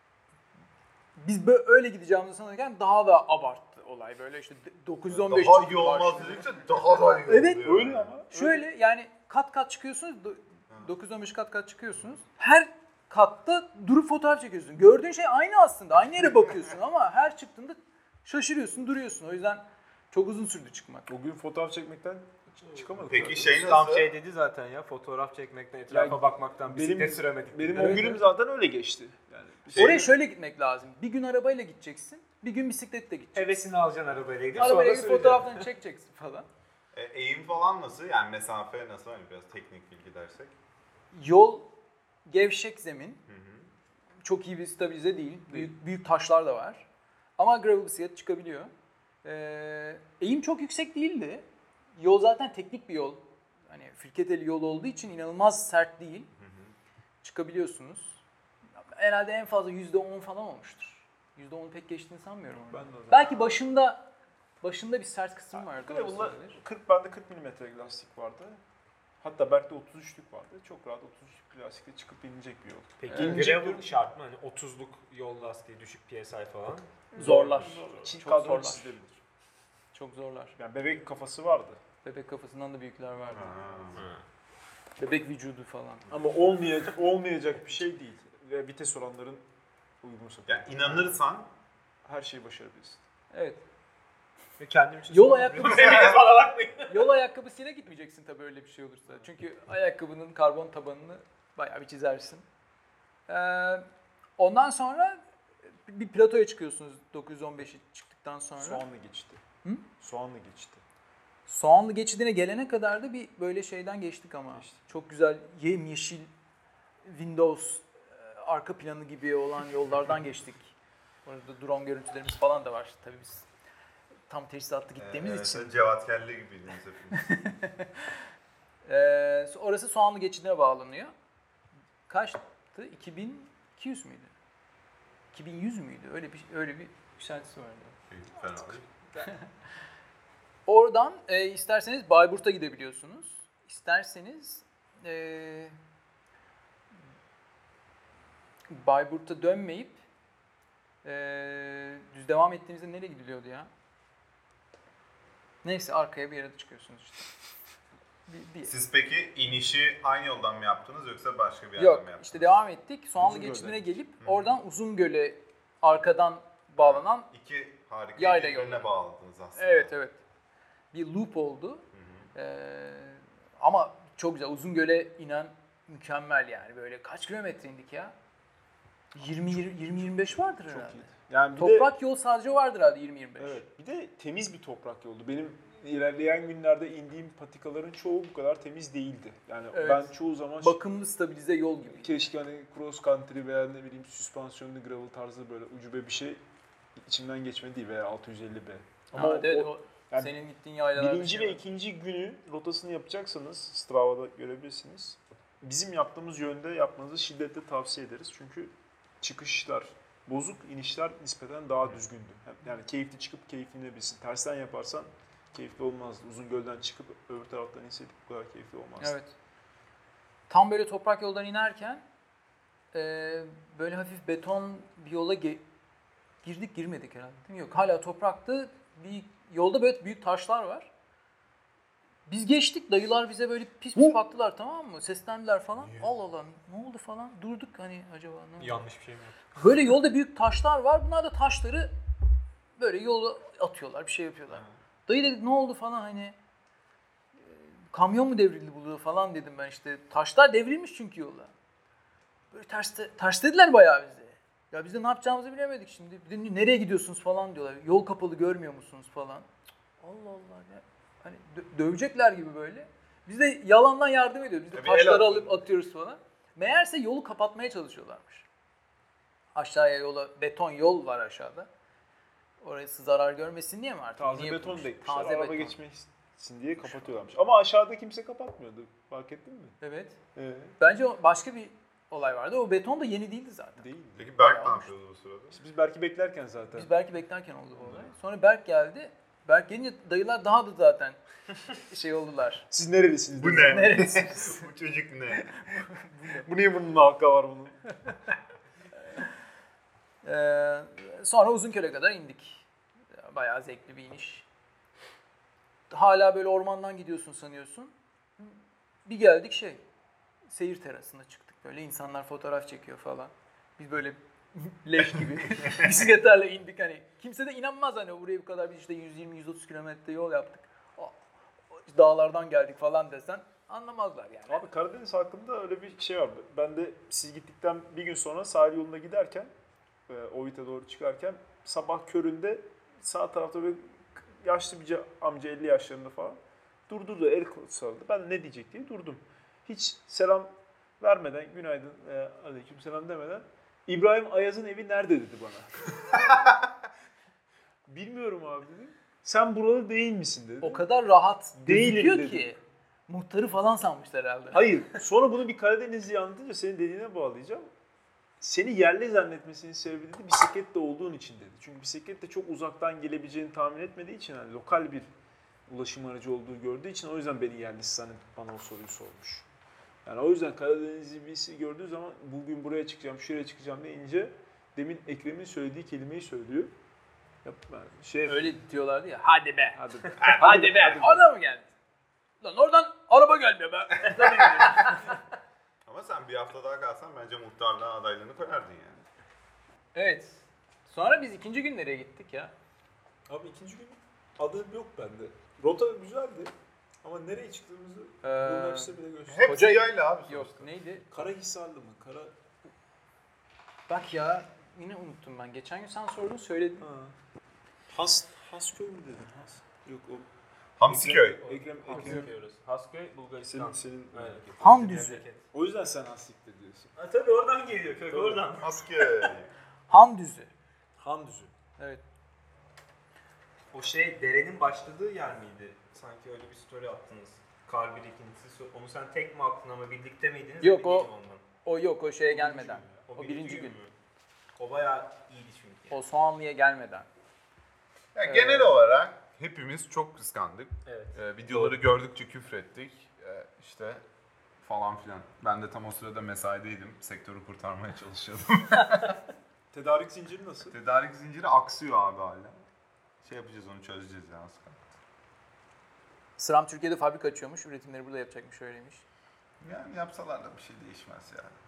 biz böyle öyle gideceğimizi sanırken daha da abarttı olay. Böyle işte 915 Daha çocuk iyi var. olmaz dedikçe daha da iyi Evet. oluyor. Öyle ama. Şöyle yani kat kat çıkıyorsunuz. do- 915 kat kat çıkıyorsunuz. Her katta durup fotoğraf çekiyorsun. Gördüğün şey aynı aslında. Aynı yere bakıyorsun ama her çıktığında şaşırıyorsun, duruyorsun. O yüzden çok uzun sürdü çıkmak. Bugün fotoğraf çekmekten çık- çıkamadık. Peki zaten. şey nasıl? Tam şey dedi zaten ya fotoğraf çekmekten etrafa Ya bakmaktan benim- bisiklet süremedik. Benim Evet, o günüm evet. zaten öyle geçti. Yani biz- Oraya şöyle gitmek lazım. Bir gün arabayla gideceksin, bir gün bisikletle gideceksin. Hevesini alacaksın arabayla gidip Arabayla sonra gidip süreceksin. fotoğraflarını çekeceksin falan. E, eğim falan nasıl? Yani mesafe nasıl? Hani biraz teknik bilgi dersek. Yol gevşek zemin. Çok iyi bir stabilize değil. Büyük, büyük taşlar da var. Ama gravel bisiklet çıkabiliyor. Ee, eğim çok yüksek değildi. Yol zaten teknik bir yol. Hani firketeli yol olduğu için inanılmaz sert değil. Çıkabiliyorsunuz. Herhalde en fazla %10 falan olmuştur. %10'u pek geçtiğini sanmıyorum. Ben orada. de o zaman- Belki başında başında bir sert kısım vardı. Gravel'da orası olabilir. 40 bende 40 mm lastik vardı. Hatta belki de 33'lük vardı. Çok rahat 33'lük lastikle çıkıp inecek bir yol. Peki İnce- gravel şart mı? Hani 30'luk yol lastiği düşük PSI falan. Zorlar. Çin Çok kadro zorlar. çizilebilir. Çok zorlar. Yani bebek kafası vardı. Bebek kafasından da büyükler vardı. Ha. Bebek vücudu falan. Ama olmayacak olmayacak bir şey değil. Ve vites oranların uygun Ya inanırsan Her şey şeyi başarabilirsin. Evet. Ve kendim için Yol sorumluyum. ayakkabısıyla, yol ayakkabısıyla gitmeyeceksin tabii öyle bir şey olursa. Çünkü ayakkabının karbon tabanını bayağı bir çizersin. Ee, ondan sonra bir platoya çıkıyorsunuz 915'i çıktıktan sonra. Soğanla geçti. Hı? Soğanla geçti. Soğanlı geçidine gelene kadar da bir böyle şeyden geçtik ama. Geçtik. Çok güzel yemyeşil Windows e, arka planı gibi olan yollardan geçtik. Orada drone görüntülerimiz falan da var. Tabii biz tam teçhizatlı gittiğimiz evet, için. evet, Cevat Kelle gibiydiniz hepiniz. Ee, orası Soğanlı Geçidi'ne bağlanıyor. Kaçtı? 2200 müydü? 2100 müydü? Öyle bir öyle bir yükseltisi vardı. Fena değil. Oradan e, isterseniz Bayburt'a gidebiliyorsunuz. İsterseniz e, Bayburt'a dönmeyip e, düz devam ettiğinizde nereye gidiliyordu ya? Neyse arkaya bir yere de çıkıyorsunuz işte. Bir, bir- Siz peki inişi aynı yoldan mı yaptınız yoksa başka bir yerden mi Yok yaptınız? işte devam ettik. Soğanlı Uzungöl'den. geçidine gelip Hı. oradan Uzungöl'e arkadan bağlanan İki harika Yayla birbirine yolu. bağladınız aslında. Evet evet. Bir loop oldu. Ee, ama çok güzel. Uzungöl'e inen mükemmel yani. Böyle kaç kilometre indik ya? 20 20-25 vardır herhalde. Çok iyi. Yani bir de, Toprak yol sadece vardır herhalde 20-25. evet, bir de temiz bir toprak yoldu. Benim ilerleyen günlerde indiğim patikaların çoğu bu kadar temiz değildi. Yani Evet. ben çoğu zaman Bakımlı stabilize yol gibi. keşke hani cross country veya ne bileyim süspansiyonlu gravel tarzı böyle ucube bir şey içimden geçmedi veya 650B. Ama Ama evet, o- o, yani senin gittiğin yaylalarda. Birinci şey ve var. ikinci günü rotasını yapacaksanız Strava'da görebilirsiniz. Bizim yaptığımız yönde yapmanızı şiddetle tavsiye ederiz. Çünkü çıkışlar bozuk, inişler nispeten daha düzgündü. Hem- Yani keyifli çıkıp keyiflenebilirsin. Tersten yaparsan keyifli olmazdı. Uzun gölden çıkıp öbür taraftan inseydik bu kadar keyifli olmazdı. Evet. Tam böyle toprak yoldan inerken e, böyle hafif beton bir yola ge- girdik girmedik herhalde değil mi? Yok hala topraktı. Bir yolda böyle büyük taşlar var. Biz geçtik dayılar bize böyle pis pis baktılar tamam mı? Seslendiler falan. Allah Allah ne oldu falan. Durduk hani acaba ne oldu? Yanlış bir şey mi yaptın? Böyle yolda büyük taşlar var. Bunlar da taşları böyle yola atıyorlar, bir şey yapıyorlar. Dayı dedik ne oldu falan hani e, kamyon mu devrildi burada falan dedim ben işte. Taşlar devrilmiş çünkü yola. Böyle ters, ters dediler bayağı bize. Ya biz de ne yapacağımızı bilemedik şimdi. Bir de nereye gidiyorsunuz falan diyorlar. Yol kapalı görmüyor musunuz falan. Cık, Allah Allah ya. Hani dö- dövecekler gibi böyle. Biz de yalandan yardım ediyoruz. Biz de Tabii el taşları atıyoruz. alıp atıyoruz falan. Meğerse yolu kapatmaya çalışıyorlarmış aşağıya yola beton yol var aşağıda. Orası zarar görmesin diye mi artık? Taze Niye beton yapılmış? dekmişler. Taze Araba beton. geçmesin diye kapatıyorlarmış. Ama aşağıda kimse kapatmıyordu. Fark ettin mi? Evet. Ee, Bence o- başka bir olay vardı. O beton da yeni değildi zaten. değil. Peki Berk ne yapıyordu bu sırada? Biz belki beklerken zaten. Biz belki beklerken oldu bu olay. Sonra Berk geldi. Berk gelince dayılar daha da zaten şey oldular. Siz nerelisiniz? Bu ne? bu çocuk ne? Bu niye bunun hakkı var bunun? Ee, sonra Uzunköle kadar indik. Bayağı zevkli bir iniş. Hala böyle ormandan gidiyorsun sanıyorsun. Bir geldik şey, seyir terasına çıktık. Böyle insanlar fotoğraf çekiyor falan. Biz böyle leş gibi bisikletlerle indik hani. Kimse de inanmaz hani buraya bu kadar bir işte 120-130 kilometre yol yaptık. O- o- Dağlardan geldik falan desen anlamazlar yani. Abi Karadeniz hakkında öyle bir şey vardı. Ben de siz gittikten bir gün sonra sahil yoluna giderken, e, Ovit'e doğru çıkarken sabah köründe sağ tarafta böyle yaşlı bir ca- amca 50 yaşlarında falan durdurdu, el kol salladı. Ben ne diyecek diye durdum. Hiç selam vermeden, günaydın, e, aleyküm selam demeden İbrahim Ayaz'ın evi nerede dedi bana. Bilmiyorum abi dedim. Sen buralı değil misin dedi. O kadar rahat Değilim gözüküyor dedim. ki. Muhtarı falan sanmışlar herhalde. Hayır. Sonra bunu bir Karadenizli'ye anlatınca senin dediğine bağlayacağım. Seni yerli zannetmesinin sebebi dedi bisikletle olduğun için dedi. Çünkü bisikletle çok uzaktan gelebileceğini tahmin etmediği için hani lokal bir ulaşım aracı olduğu gördüğü için o yüzden beni yerlisi zannedip bana o soruyu sormuş. Yani o yüzden Karadenizli birisi gördüğü zaman bugün buraya çıkacağım, şuraya çıkacağım deyince demin Ekrem'in söylediği kelimeyi söylüyor. Yapma şey Öyle diyorlardı ya. Hadi be. hadi be. Hadi be. Oradan mı geldin? Lan oradan araba gelmiyor be. Ama sen bir hafta daha kalsan bence muhtarlığa adaylığını koyardın yani. evet. Sonra biz ikinci gün nereye gittik ya? Abi ikinci gün adı yok bende. Rota güzeldi ama nereye çıktığımızı Google Maps'te bile göster. Hep Hoca- yayla abi. Ee, Yok neydi? Karahisarlı mı? Kara... Bak ya yine unuttum ben. Geçen gün sen sordun söyledin. Ha. Has, Hasköy mü dedin? Has. Yok o. Hamsiköy. Ekrem, Ekrem. Hamsiköy orası. Hasköy, Bulgaristan. Senin, senin. Aynen. Hamdüzü. Memleket. O yüzden sen Hastik'te diyorsun. Ha, tabii oradan geliyor kök, oradan. Hamsiköy. Hamdüzü. Hamdüzü. Evet. O şey derenin başladığı yer miydi? Sanki öyle bir story attınız. Kar birikintisi. so- Onu sen tek mi attın ama birlikte miydiniz? Yok, Emin değilim o- ondan. O yok o şeye gelmeden. O birinci gün. mü? O bayağı iyiydi çünkü. O soğanlıya gelmeden. Ya genel olarak hepimiz çok kıskandık. Evet. Ee, videoları gördükçe küfrettik. Ee, işte falan filan. Ben de tam o sırada mesaideydim. Sektörü kurtarmaya çalışıyordum. Tedarik zinciri nasıl? Tedarik zinciri aksıyor abi hala. Şey yapacağız onu çözeceğiz ya az kaldı. Sıram Türkiye'de fabrika açıyormuş. Üretimleri burada yapacakmış öyleymiş. Yani yapsalar da bir şey değişmez yani.